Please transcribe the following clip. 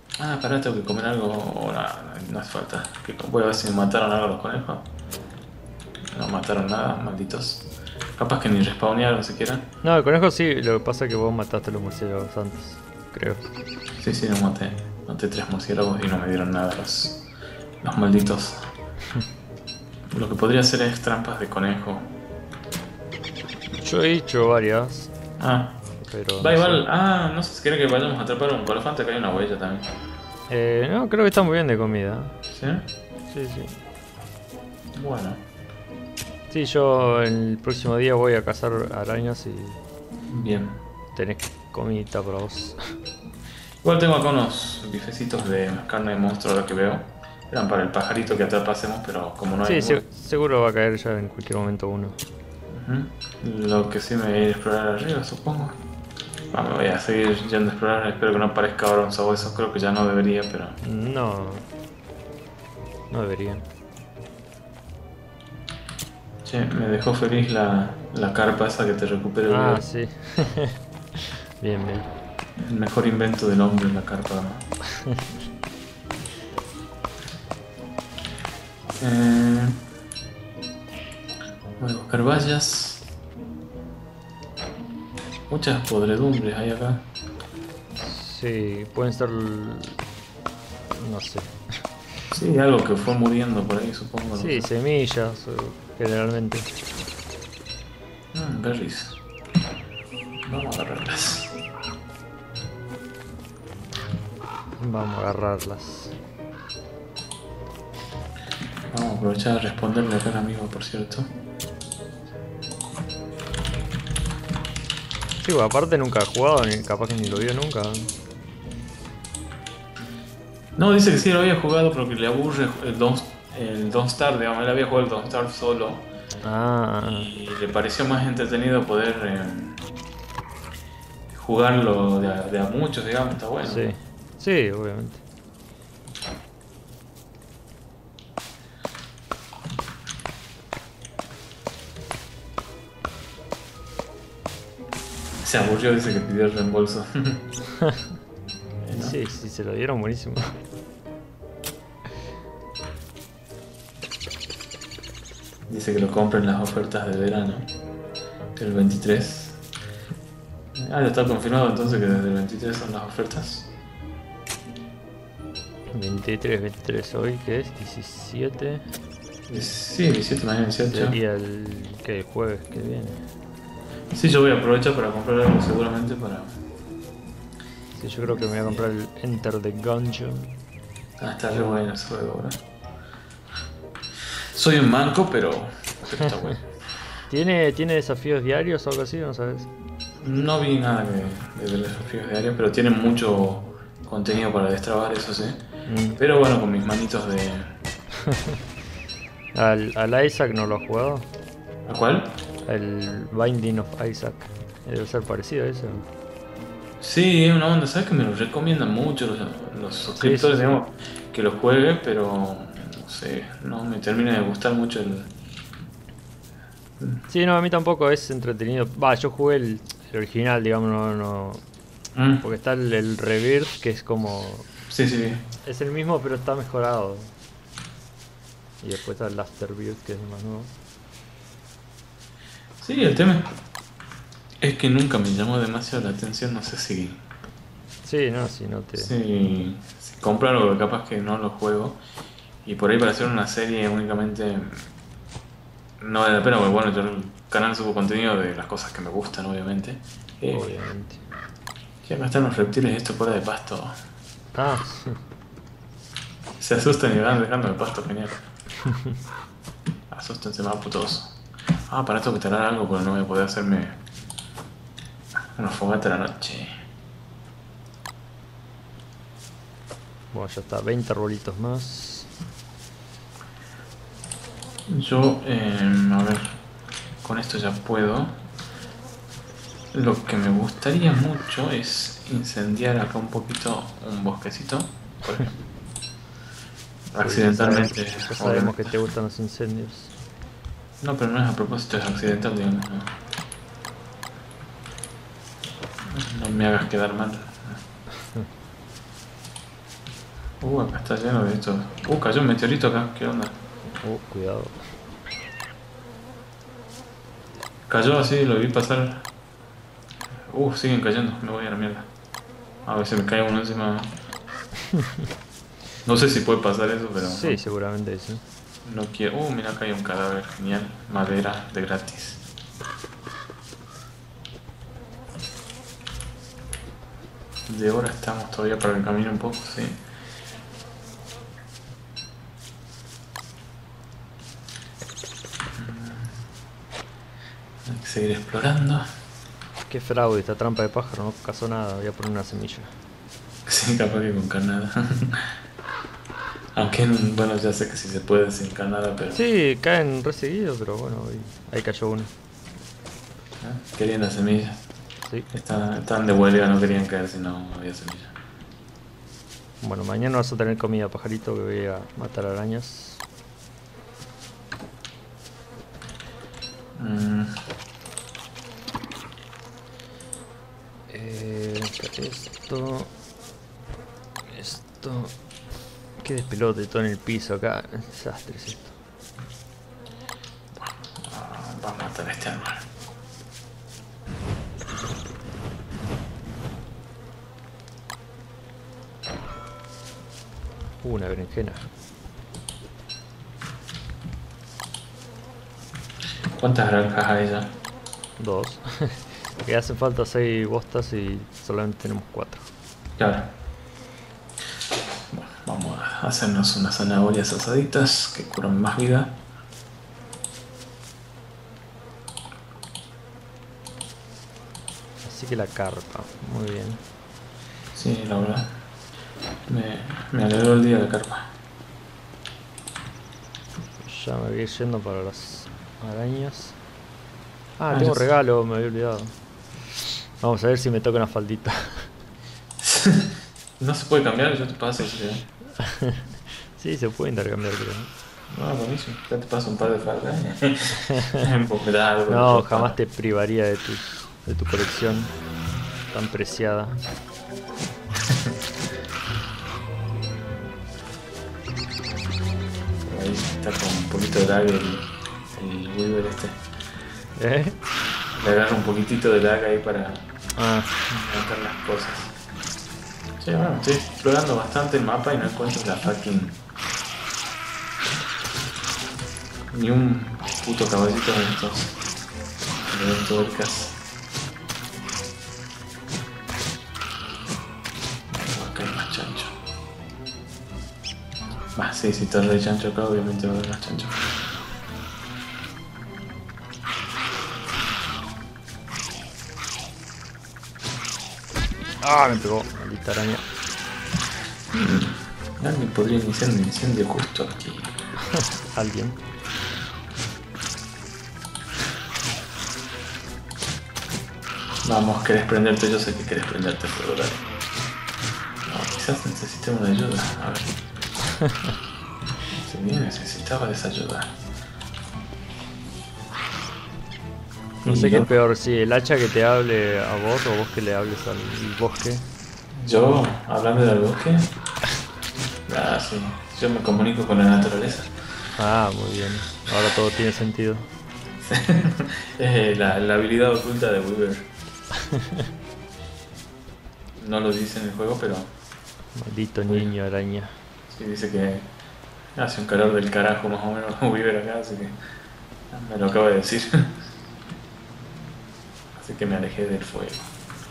Ah, pará, tengo que comer algo. o no, no hace falta. Voy a ver si me mataron algo los conejos. No mataron nada, malditos. Capaz que ni respawnearon siquiera. No, el conejo sí, lo que pasa es que vos mataste a los murciélagos antes, creo. Sí, sí, no maté. Maté tres murciélagos y no me dieron nada los, los malditos. Lo que podría hacer es trampas de conejo. Yo he hecho varias, Ah, pero. va no igual. sé. Ah, no sé si que vayamos a atrapar un colofante, que hay una huella también. Eh, no, creo que está muy bien de comida. ¿Sí? Sí, sí. Bueno. Sí, yo el próximo día voy a cazar arañas y Bien. tenés comidita para vos. Igual tengo acá unos bifecitos de carne de monstruo ahora que veo. Eran para el pajarito que atrapásemos, pero como no hay. sí, se- seguro va a caer ya en cualquier momento uno. Lo que sí me voy a ir a explorar arriba, supongo. Vamos, voy a seguir yendo a explorar. Espero que no aparezca ahora un sabueso. Creo que ya no debería, pero. No. No deberían. Che, me dejó feliz la, la carpa esa que te recupera el Ah, sí. bien, bien. El mejor invento del hombre, la carpa. Eh, voy a buscar vallas. Muchas podredumbres hay acá. Sí, pueden ser. No sé. Sí, algo que fue muriendo por ahí, supongo. no Sí, sé. semillas, o- generalmente. Mm, berries. Vamos a agarrarlas. Vamos a agarrarlas. Vamos a aprovechar a responderle acá al amigo, por cierto. Sí, bueno, aparte nunca ha jugado, ni capaz que ni lo vio nunca. No, dice que sí lo había jugado, pero que le aburre el Don't, el Don't Star, digamos. Él había jugado el Don't Star solo. Ah, Y le pareció más entretenido poder eh, jugarlo de a, de a muchos, digamos. Está bueno. sí. Sí, obviamente. Se aburrió, dice que pidió el reembolso. Sí, sí, se lo dieron buenísimo. Dice que lo compren las ofertas de verano. El 23. Ah, ya está confirmado entonces que desde el 23 son las ofertas. 23, 23 hoy, que es 17. Sí, 17, mañana 18. Y el que jueves que viene. Sí, yo voy a aprovechar para comprar algo seguramente para. Sí, yo creo que me voy a comprar el Enter the Gungeon. Ah, está re bueno ese juego, ¿verdad? Soy un manco, pero, pero está bueno. ¿Tiene, ¿Tiene desafíos diarios o algo así? ¿No sabes? No vi nada de, de desafíos diarios, pero tiene mucho contenido para destrabar, eso sí. Mm. Pero bueno, con mis manitos de. ¿Al, ¿Al Isaac no lo has jugado? ¿A cuál? El Binding of Isaac. Debe ser parecido a eso. Sí, es una onda, ¿sabes? Que me lo recomiendan mucho los, los suscriptores, sí, sí. digamos, que lo juegue, pero sé, no me termina de gustar mucho el. Sí, no, a mí tampoco es entretenido. Va, yo jugué el, el original, digamos, no, no. Mm, Porque está el, el Rebirth, que es como. Sí, sí, Es el mismo, pero está mejorado. Y después está el Afterbirth, que es más nuevo. sí, el tema es que nunca me llamó demasiado la atención, no sé si. Sí, no, si no te. Si, si compro algo capaz que no lo juego. Y por ahí para hacer una serie únicamente no vale la pena, porque bueno, yo el canal subo contenido de las cosas que me gustan, obviamente. Eh, Obviamente. y acá están los reptiles estos fuera de pasto. Ah, Se asustan y van dejando el pasto, genial. Asústense más putos. Ah, para esto que te algo, pero no voy a poder hacerme una fogata a la noche. bueno, ya está, 20 arbolitos más. Yo, eh, a ver, con esto ya puedo. Lo que me gustaría mucho es incendiar acá un poquito un bosquecito, por ejemplo. Accidentalmente. Ya sabemos, que te gustan los incendios. No, pero no es a propósito, es accidental, digamos. No, no me hagas quedar mal. Uh, acá está lleno de esto. Uh, cayó un meteorito acá, ¿qué onda? Uh, cuidado. Cayó así, lo vi pasar. Uh, siguen cayendo, me voy a la mierda. A ver si me cae uno encima. No sé si puede pasar eso, pero Sí, seguramente sí. no quiero. Uh, mira, acá hay un cadáver, genial. Madera de gratis. De hora estamos todavía para el camino un poco, sí. Hay que seguir explorando. Qué fraude, esta trampa de pájaro, no casó nada, voy a poner una semilla. Sí, capaz que con carnada. Aunque, bueno, ya sé que sí se puede sin carnada, pero... Sí, caen re seguido, pero bueno, ahí, cayó uno. ¿eh? Querían la semilla. Sí. Estaban, estaban de huelga, no querían caer si no había semilla. Bueno, mañana vas a tener comida, pajarito, que voy a matar arañas. Mm, Eh, esto. Esto. Qué despelote todo en el piso acá. Desastre es esto. vamos a matar a este. Uh, una berenjena. ¿Cuántas granjas hay ya? Dos. que hacen falta seis bostas y solamente tenemos cuatro. Claro. Bueno, vamos a hacernos unas zanahorias asaditas que curan más vida. Así que la carpa. Muy bien. Sí, la verdad. Me, me alegró el día de carpa. Ya me voy yendo para las arañas. Ah, Ah, tengo sé. regalo, me había olvidado. Vamos a ver si me toca una faldita. no se puede cambiar, yo te paso. ¿sí? sí, se puede intercambiar, creo. Ah, buenísimo. Ya te paso un par de faldas. Algo No, jamás te privaría de tu, de tu colección tan preciada. Ahí está con un poquito de lag el, el Weaver este. ¿Eh? Le agarro un poquitito de lag ahí para. Ah, levantar las cosas. Sí, bueno, estoy explorando bastante el mapa y no encuentro la fucking. Ni un puto caballito de estos. De tuercas. Acá hay más chancho. Bah, sí, si está de chancho acá, obviamente va a haber más chancho. Ah, me pegó, araña. Alguien podría iniciar un incendio justo aquí. Alguien. Vamos, querés prenderte, yo sé que querés prenderte, pero dale. No, quizás necesitemos de ayuda. A ver. Si bien necesitaba esa ayuda. No sé qué es peor, si el hacha que te hable a vos o vos que le hables al bosque. Yo, hablando del bosque. Ah, sí. Yo me comunico con la naturaleza. Ah, muy bien. Ahora todo tiene sentido. Es la, la habilidad oculta de Weaver. No lo dice en el juego, pero Maldito niño araña. sí dice que hace un calor del carajo más o menos Weaver acá, así que me lo acaba de decir. Así que me alejé del fuego.